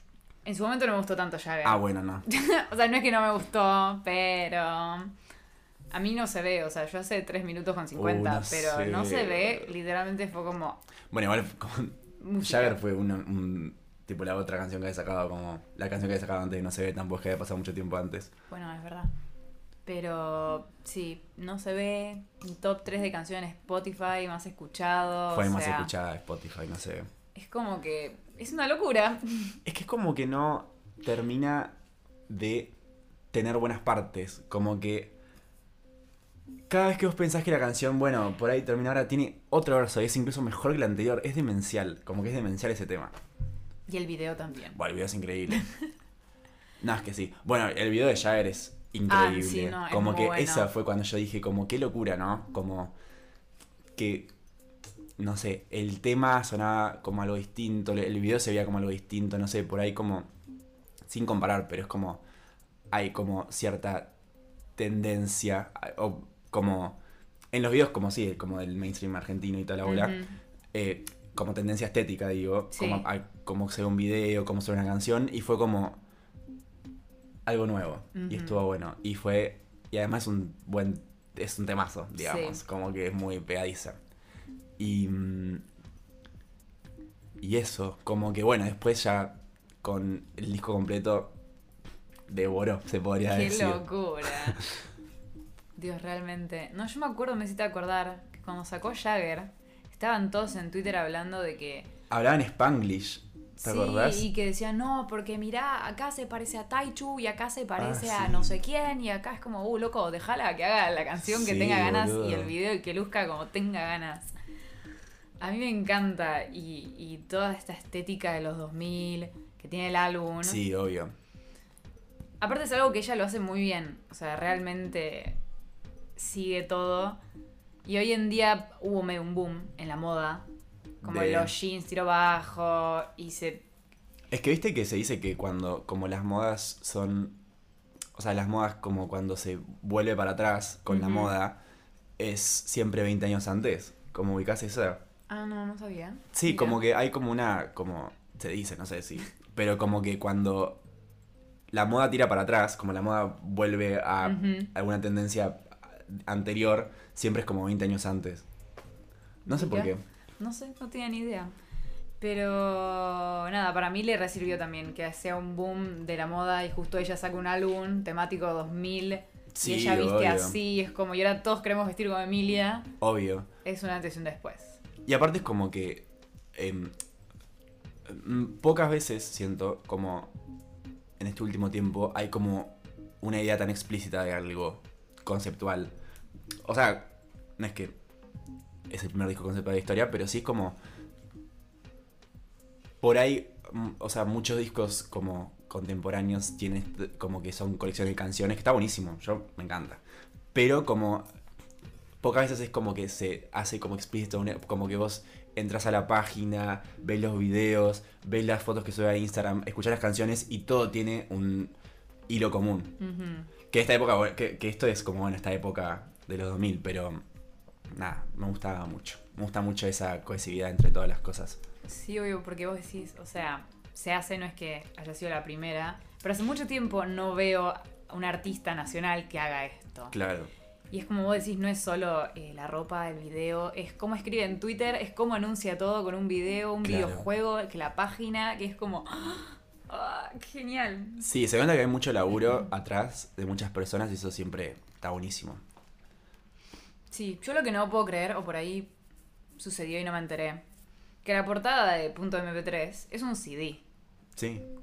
En su momento no me gustó tanto Jagger. Ah, bueno, no. o sea, no es que no me gustó, pero... A mí no se ve, o sea, yo hace 3 minutos con 50, Uh, no pero sé. no se ve, literalmente fue como... Bueno, igual con. Jagger fue un, tipo la otra canción que había sacado como la canción que había sacado antes y no se ve tampoco es que había pasado mucho tiempo antes. Bueno, es verdad. Pero sí, no se ve top 3 de canciones Spotify más escuchado. fue o más sea, escuchada de Spotify, no sé. Es como que es una locura. Es que es como que no termina de tener buenas partes, como que cada vez que vos pensás que la canción, bueno, por ahí termina ahora, tiene otro verso y es incluso mejor que la anterior, es demencial, como que es demencial ese tema. Y el video también. Bueno, el video es increíble. no, es que sí. Bueno, el video de Jagger es increíble. Ah, sí, no, es como que bueno. esa fue cuando yo dije, como qué locura, ¿no? Como que no sé, el tema sonaba como algo distinto, el video se veía como algo distinto, no sé, por ahí como, sin comparar, pero es como, hay como cierta tendencia, o como, en los videos como sí, como del mainstream argentino y tal, la Ujú. eh, como tendencia estética, digo, Sí. como, a- como se ve un video, como se ve una canción, y fue como algo nuevo, y estuvo bueno, y fue, y además un buen, es un temazo, digamos, Sí. como que es muy pegadiza. Y, mm, y eso, como que bueno, después ya con el disco completo devoró, se podría Qué decir. locura. Dios, realmente. No, yo me acuerdo, me hiciste acordar, que cuando sacó Jagger, estaban todos en Twitter hablando de que. Hablaba en Spanglish, ¿te sí, acordás? y que decían, no, porque mirá, acá se parece a Taichu y acá se parece Ah, a sí. no sé quién, y acá es como, uh, loco, déjala que haga la canción que Sí, tenga ganas y el video y que luzca como tenga ganas. A mí me encanta y, y toda esta estética de los 2000 que tiene el álbum. Sí, obvio. Aparte es algo que ella lo hace muy bien. O sea, realmente sigue todo. Y hoy en día hubo medio un boom en la moda. Como De- los jeans tiro bajo y se... Es que viste que se dice que cuando, como las modas son, o sea, las modas como cuando se vuelve para atrás con la moda, es siempre 20 años antes, como ubicás eso. Ah, no, no sabía. Sí, Mira. como que hay como una, como se dice, no sé si, pero como que cuando la moda tira para atrás, como la moda vuelve a alguna tendencia anterior, siempre es como 20 años antes. No sé por qué. No sé, no tenía ni idea. Pero nada, para mí le resirvió también que sea un boom de la moda y justo ella saca un álbum temático 2000 Sí, y ella viste obvio. así, es como, y ahora todos queremos vestir como Emilia. Obvio. Es un antes y un después. Y aparte es como que em, mm, pocas veces siento como en este último tiempo hay como una idea tan explícita de algo conceptual. O sea, no es que es el primer disco conceptual de la historia, pero sí es como por ahí, mm, o sea, muchos discos como contemporáneos tienen este- como que son colecciones de canciones, que está buenísimo, yo me encanta. Pero como pocas veces es como que se hace como explícito, una- como que vos entras a la página, ves los videos, ves las fotos que sube a Instagram, escuchas las canciones y todo tiene un hilo común. Que esta época, que, que esto es como bueno, esta época de los 2000, pero nada, me gustaba mucho. Me gusta mucho esa cohesividad entre todas las cosas. Sí, obvio, porque vos decís, o sea, se hace, no es que haya sido la primera, pero hace mucho tiempo no veo a un artista nacional que haga esto. Claro. Y es como vos decís, no es solo eh, la ropa, el video, es cómo escribe en Twitter, es cómo anuncia todo con un video, un Claro. videojuego, que la página, que es como... ¡Ah! ¡Genial! Sí, se nota que hay mucho laburo atrás de muchas personas y eso siempre está buenísimo. Sí, yo lo que no puedo creer, o por ahí sucedió y no me enteré, que la portada de punto .mp3 es un CD. Sí.